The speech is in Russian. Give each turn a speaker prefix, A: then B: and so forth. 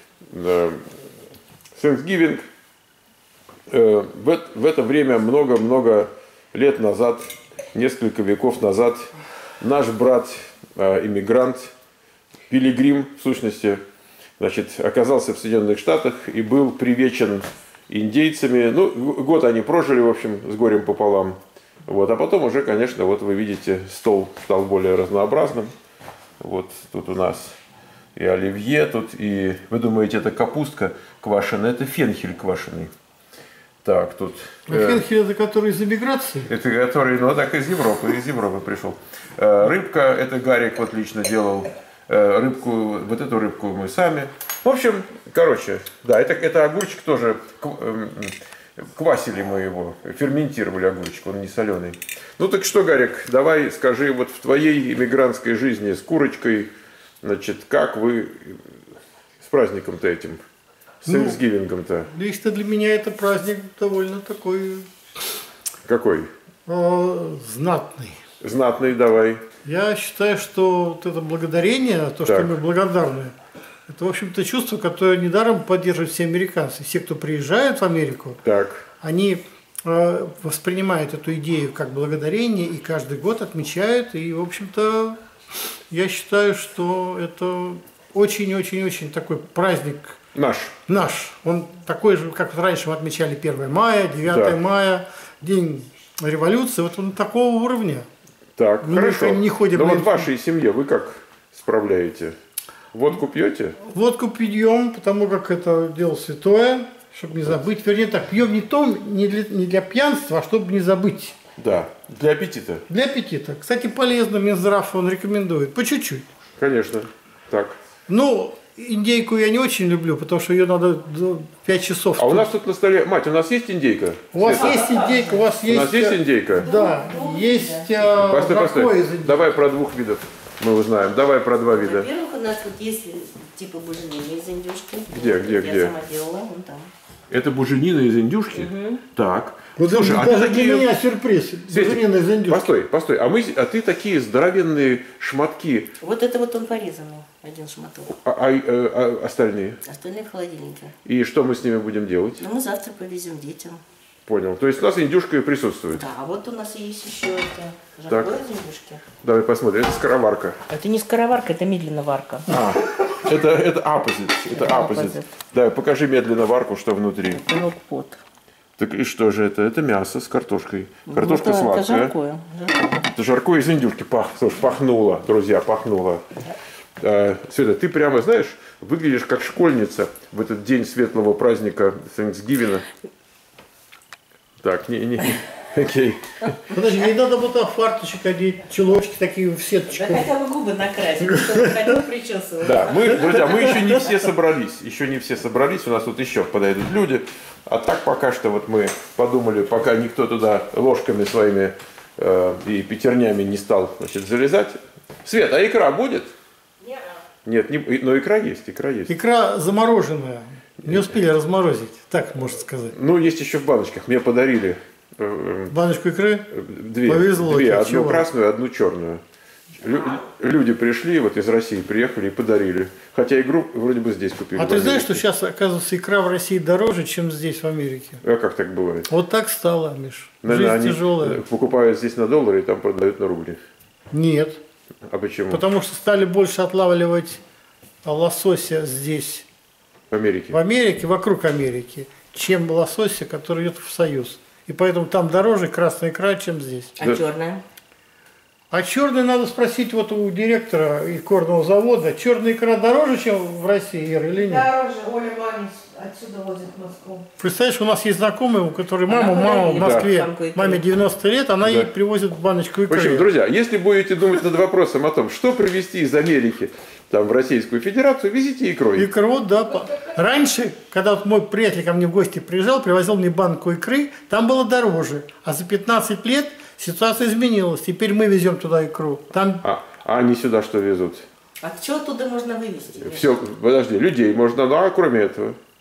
A: э, Thanksgiving. Э, в, это время много-много лет назад, несколько веков назад, наш брат, э, иммигрант, пилигрим, в сущности, значит, оказался в Соединенных Штатах и был привечен индейцами. Ну, год они прожили, в общем, с горем пополам. Вот, а потом уже, конечно, вот вы видите, стол стал более разнообразным. Вот тут у нас и оливье, тут и, вы думаете, это капустка квашеная, это фенхель квашеный. Так, тут...
B: А э, фенхель это который из эмиграции?
A: Это который, ну так, из Европы, из Европы пришел. Э, рыбка, это Гарик вот лично делал. Э, рыбку, вот эту рыбку мы сами. В общем, короче, да, это, это огурчик тоже эм, Квасили мы его, ферментировали огурчик, он не соленый. Ну так что, Гарик, давай скажи, вот в твоей иммигрантской жизни с курочкой, значит, как вы с праздником-то этим, с ну, Тhanksgiving-то?
B: Лично для меня это праздник довольно такой...
A: Какой?
B: Э, знатный.
A: Знатный, давай.
B: Я считаю, что вот это благодарение, то, так. что мы благодарны, это, в общем-то, чувство, которое недаром поддерживают все американцы. Все, кто приезжают в Америку,
A: так.
B: они э, воспринимают эту идею как благодарение и каждый год отмечают. И, в общем-то, я считаю, что это очень-очень-очень такой праздник.
A: Наш.
B: Наш. Он такой же, как раньше мы отмечали 1 мая, 9 да. мая, День революции. Вот он такого уровня.
A: Так, мы хорошо. Не ходим Но вот в вашей семье вы как справляете? Водку пьете?
B: Водку пьем, потому как это дело святое, чтобы не забыть. Вернее так, пьем не, то, не, для, не для пьянства, а чтобы не забыть.
A: Да, для аппетита.
B: Для аппетита. Кстати, полезно, Минздрав он рекомендует, по чуть-чуть.
A: Конечно, так.
B: Ну, индейку я не очень люблю, потому что ее надо 5 часов.
A: А тут. у нас тут на столе, мать, у нас есть индейка?
B: У вас Света? есть индейка, у вас есть...
A: У нас есть э, индейка?
B: Да, есть
A: постой, постой. Давай про двух видов мы узнаем. Давай про два вида.
C: Во-первых, у нас вот есть типа буженины из индюшки.
A: Где, где,
C: Я
A: где?
C: Я сама делала, вон там.
A: Это буженина из индюшки?
C: Угу.
A: Так.
B: Вот Слушай, а ты такие... для меня сюрприз. Буженина из индюшки.
A: Постой, постой. А, мы, а ты такие здоровенные шматки.
C: Вот это вот он порезанный, один шматок.
A: А, а, а, а остальные?
C: Остальные в холодильнике.
A: И что мы с ними будем делать?
C: Ну, мы завтра повезем детям.
A: Понял. То есть у нас индюшка и присутствует.
C: Да, вот у нас есть еще это жаркое из индюшки.
A: Давай посмотрим. Это скороварка.
C: Это не скороварка, это медленно варка.
A: А, это, это opposite. Это, это opposite. opposite. Да, покажи медленно варку, что внутри.
C: Локпот.
A: Так и что же это? Это мясо с картошкой. Ну, Картошка
C: это,
A: сладкая.
C: Это жаркое. жаркое.
A: Это жаркое из индюшки. Пах, слушай, пахнуло, друзья, пахнуло. А, Света, ты прямо, знаешь, выглядишь как школьница в этот день светлого праздника Thanksgiving. Так, не, не, окей.
B: Подожди, не надо было там фарточек одеть, чулочки такие в сеточку.
C: Да хотя бы губы накрасить, чтобы ходил причесывать.
A: Да, мы, друзья, мы еще не все собрались, еще не все собрались, у нас тут еще подойдут люди. А так пока что вот мы подумали, пока никто туда ложками своими э, и пятернями не стал значит, залезать. Свет, а икра будет?
C: Нет.
A: Нет, не, но икра есть, икра есть.
B: Икра замороженная. Не успели разморозить, так можно сказать.
A: Ну, есть еще в баночках. Мне подарили.
B: Э, Баночку икры?
A: Две. Повезло. Две. Одну чего? красную, одну черную. Лю- люди пришли, вот из России приехали и подарили. Хотя игру вроде бы здесь купили.
B: А ты знаешь, что сейчас, оказывается, икра в России дороже, чем здесь, в Америке?
A: А как так бывает?
B: Вот так стало, Миш.
A: Наверное, Жизнь они тяжелая. покупают здесь на доллары и там продают на рубли.
B: Нет.
A: А почему?
B: Потому что стали больше отлавливать лосося здесь
A: в Америке?
B: В Америке, вокруг Америки, чем лосося, который идет в Союз. И поэтому там дороже красная икра, чем здесь.
C: А да. черная?
B: А черная надо спросить вот у директора икорного завода. Черная икра дороже, чем в России, Ира, или нет?
D: Дороже. Оля маме отсюда возит в Москву.
B: Представляешь, у нас есть знакомый, у которой мама, мама в Москве, да. маме 90 лет, она да. ей привозит баночку икры.
A: В общем, друзья, если будете думать над вопросом о том, что привезти из Америки там, в Российскую Федерацию, везите икру.
B: Икру, да. Раньше, когда вот мой приятель ко мне в гости приезжал, привозил мне банку икры, там было дороже. А за 15 лет ситуация изменилась. Теперь мы везем туда икру. Там...
A: А, а они сюда что везут?
C: А что оттуда можно вывезти?
A: Все, подожди, людей можно, ну а кроме этого?